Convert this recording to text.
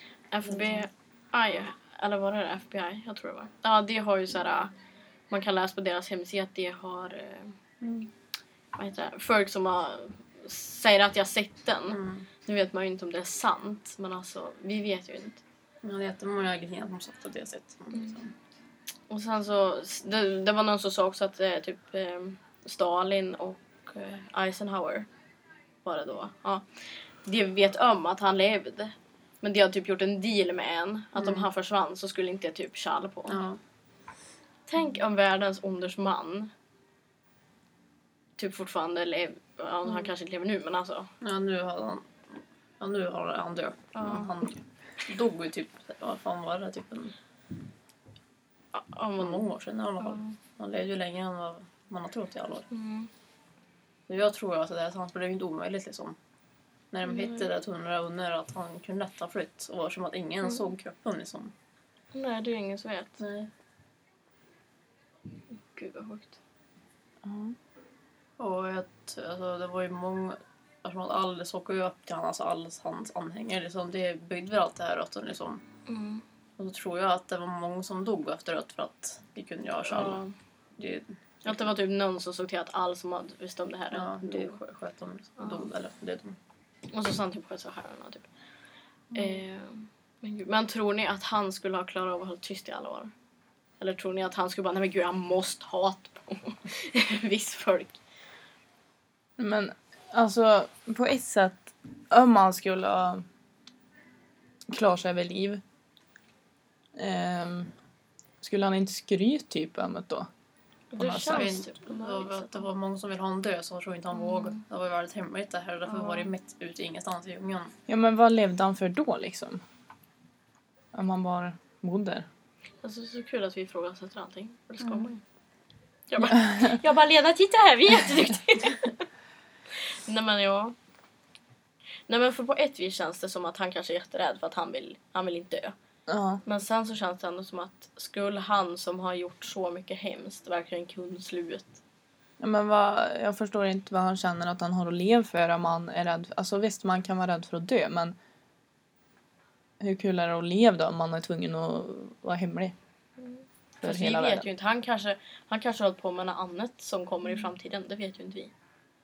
Alltså. FBI, eller var det det? FBI? Jag tror det var. Ja, det har ju så här... äh, Man kan läsa på deras hemsida att det har... äh, Mm. Vad heter det? Folk som har, säger att jag sett den. Mm. Nu vet man ju inte om det är sant, men alltså, vi vet ju inte. Men det är jättemånga grejer som sagt att det har sett. Mm. Och sen så, det, det var någon som sa också att eh, typ eh, Stalin och eh, Eisenhower var det då. Ja. De vet om att han levde. Men de har typ gjort en deal med en att om Mm. han försvann så skulle inte jag typ tjall på honom. Ja. Tänk om världens åldersman typ fortfarande lever, ja, han Mm. kanske inte lever nu men alltså. ja, nu har han... Ja, nu har han dött. Ja. Men han dog ju typ... Vad fan var det? Typ en... ja, Om, var många år sedan i alla fall. ja. Han levde ju längre än vad man har trott i alla år. Mm. Så jag tror att det är sant, för det är ju inte omöjligt liksom. När de Nej. hittade det tunneln under att han kunde lätt ha flytt och var som att Mm. ingen såg kroppen liksom. Nej, det är ingen som vet. Nej. Gud vad sjukt. Och jag, t- alltså, det var ju många... Eftersom att alla såg ju upp till honom, alltså alla hans anhängare liksom. Det byggde väl allt det här rötten liksom. Mm. Och då tror jag att det var många som dog efter rött för att det kunde göra så alla. Ja. Det, Att det var typ någon som såg till att all som hade visste om det här ja, det dog. skö- sköt de. Ja. Dog, eller det de. Och så sa han typ sköt sig själv. Typ. Mm. Eh, men, gud. men tror ni att han skulle ha klarat av att hålla tyst i alla år? Eller tror ni att han skulle bara, nej men gud jag måste ha på viss folk? Men alltså på ett sätt, om man skulle ha klarat sig över liv ehm, skulle han inte skryta typ om det då? Det känns Jag känns vet inte, typ det var, att det var många som ville ha honom död så jag tror inte han vågade. Det var ju väldigt hemligt det här och därför Ja. var det mitt ute i ingenstans i djungeln. Ja men vad levde han för då liksom? Om han bara bodde där. Alltså så kul att vi ifrågasätter allting. För det ska man ju. Jag bara, jag bara Lena titta här, vi är jätteduktiga. Nej men ja. Nej men för på ett vis känns det som att han kanske är jätterädd för att han vill, han vill inte dö. Ja. Men sen så känns det ändå som att skulle han som har gjort så mycket hemskt verkligen kunna slut? Ja, Men vad, jag förstår inte vad han känner att han har att leva för om han är rädd. Alltså visst, man kan vara rädd för att dö, men hur kul är det att leva då om man är tvungen att vara hemlig? För Fast Alltså, vi hela vet världen. ju inte. Han kanske, han kanske har hållit på med något annat som kommer i framtiden. Det vet ju inte vi.